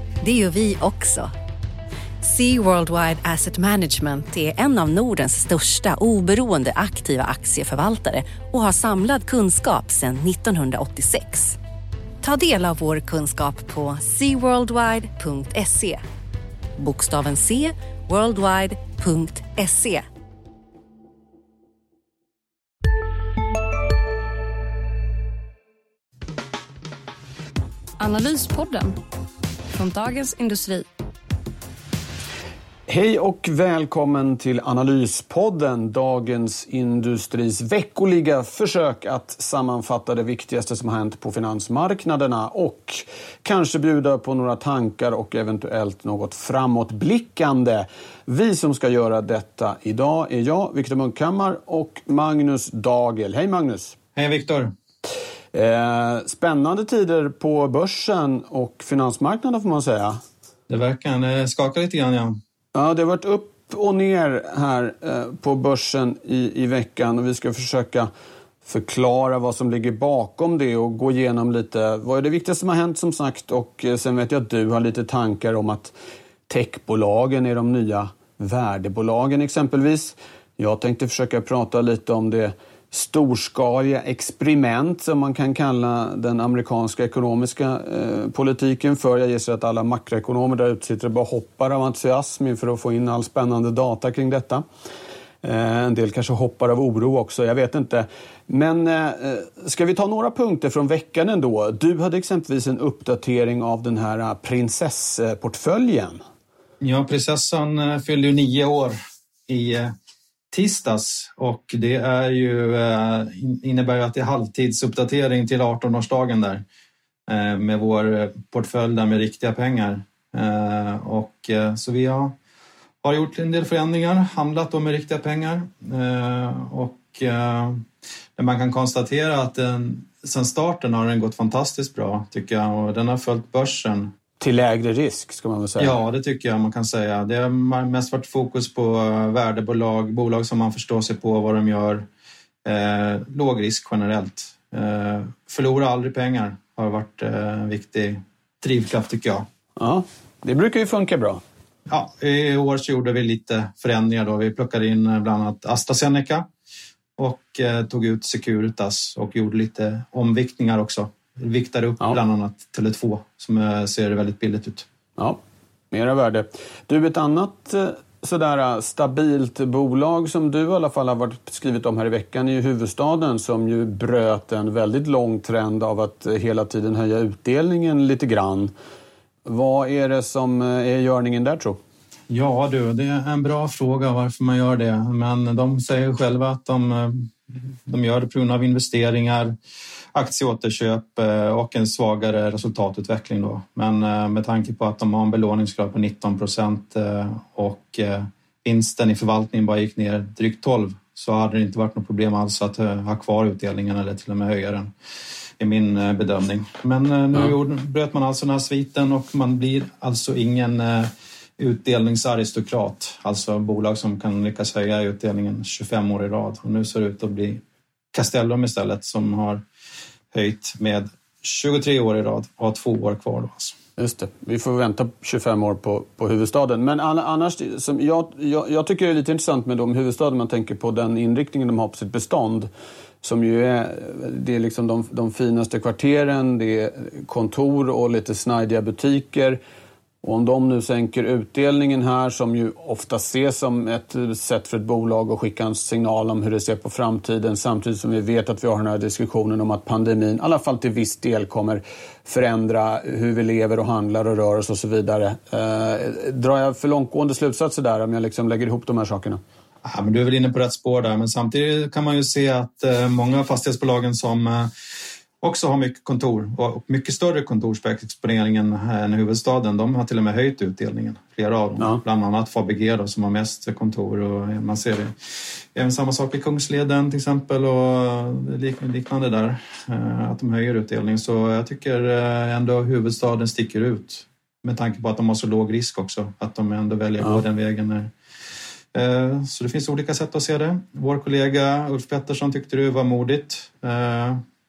Det gör vi också. Sea Worldwide Asset Management är en av Nordens största oberoende aktiva aktieförvaltare och har samlad kunskap sedan 1986. Ta del av vår kunskap på seaworldwide.se. Bokstaven C, worldwide.se. Analyspodden från Dagens Industri. Hej och välkommen till Analyspodden, Dagens Industris veckoliga försök att sammanfatta det viktigaste som har hänt på finansmarknaderna och kanske bjuda på några tankar och eventuellt något framåtblickande. Vi som ska göra detta idag är jag, Viktor Munkhammar och Magnus Dagel. Hej Magnus! Hej Viktor! Eh, spännande tider på börsen och finansmarknaden får man säga. Det verkar skaka lite grann, ja. Ja, det har varit upp och ner här eh, på börsen i, i veckan och vi ska försöka förklara vad som ligger bakom det och gå igenom lite vad är det viktigaste som har hänt som sagt och eh, sen vet jag att du har lite tankar om att techbolagen är de nya värdebolagen exempelvis. Jag tänkte försöka prata lite om det storskaliga experiment som man kan kalla den amerikanska ekonomiska eh, politiken för. Jag gissar att alla makroekonomer där ute sitter och bara hoppar av entusiasm inför att få in all spännande data kring detta. Eh, en del kanske hoppar av oro också, jag vet inte. Men eh, eh ska vi ta några punkter från veckan ändå? Du hade exempelvis en uppdatering av den här eh, prinsessportföljen. Ja, prinsessan eh, fyllde ju nio år i eh, tisdags. Och det är ju, eh, innebär ju att det är halvtidsuppdatering till 18-årsdagen där eh, med vår eh, portfölj där med riktiga pengar. Och, så vi har, har gjort en del förändringar, handlat med riktiga pengar. Och man kan konstatera att den, sen starten har den gått fantastiskt bra tycker jag. Och den har följt börsen till lägre risk ska man väl säga? Ja, det tycker jag man kan säga. Det har mest varit fokus på eh, värdebolag, bolag som man förstår sig på vad de gör. Eh, låg risk generellt. Eh, förlora aldrig pengar har varit eh, en viktig drivkraft tycker jag. Ja, det brukar ju funka bra. Ja, I år så gjorde vi lite förändringar. Då. Vi plockade in eh, bland annat AstraZeneca och eh, tog ut Securitas och gjorde lite omviktningar också viktar upp ja. bland annat Tele2 som ser väldigt billigt ut. Ja, mera värde. Du, ett annat eh, sådär eh, stabilt bolag som du i alla fall har varit skrivit om här i veckan är ju huvudstaden som ju bröt en väldigt lång trend av att eh, hela tiden höja utdelningen lite grann. Vad är det som är görningen där tror Ja du, det är en bra fråga varför man gör det. Men de säger själva att de, de gör det på grund av investeringar aktieåterköp eh, och en svagare resultatutveckling. Då. Men eh, med tanke på att de har en belåningsgrad på 19 procent eh, och vinsten i förvaltningen bara gick ner drygt 12 så hade det inte varit något problem alls att ha kvar utdelningen eller till och med höja den i min bedömning. Men nu ja. bröt man alltså den här sviten och man blir alltså ingen utdelningsaristokrat, alltså bolag som kan lyckas höja utdelningen 25 år i rad. Och nu ser det ut att bli Castellum istället som har höjt med 23 år i rad och har två år kvar. Då alltså. Just det. Vi får vänta 25 år på, på huvudstaden. Men annars, som jag, jag, jag, tycker det är lite intressant med de huvudstaden man tänker på den inriktningen de har på sitt bestånd. Som ju är, det är liksom de, de finaste kvarteren, det är kontor och lite snajdiga butiker. Och om de nu sänker utdelningen här, som ju ofta ses som ett sätt för ett bolag att skicka en signal om hur det ser på framtiden samtidigt som vi vet att vi har den här diskussionen om att pandemin i alla fall till viss del kommer förändra hur vi lever och handlar och rör oss och så vidare. Eh, drar jag för långtgående slutsatser där om jag liksom lägger ihop de här sakerna? Ja, men du är väl inne på rätt spår där, men samtidigt kan man ju se att eh, många av fastighetsbolagen som eh, också har mycket kontor och mycket större kontorsexponering än huvudstaden. De har till och med höjt utdelningen, flera av dem. Ja. Bland annat Fabege då, som har mest kontor och man ser det. Även samma sak i Kungsleden till exempel och liknande där. Eh, att de höjer utdelning. Så jag tycker eh, ändå huvudstaden sticker ut med tanke på att de har så låg risk också. Att de ändå väljer att ja. gå den vägen. Eh, så det finns olika sätt att se det. Vår kollega Ulf Pettersson tyckte det var modigt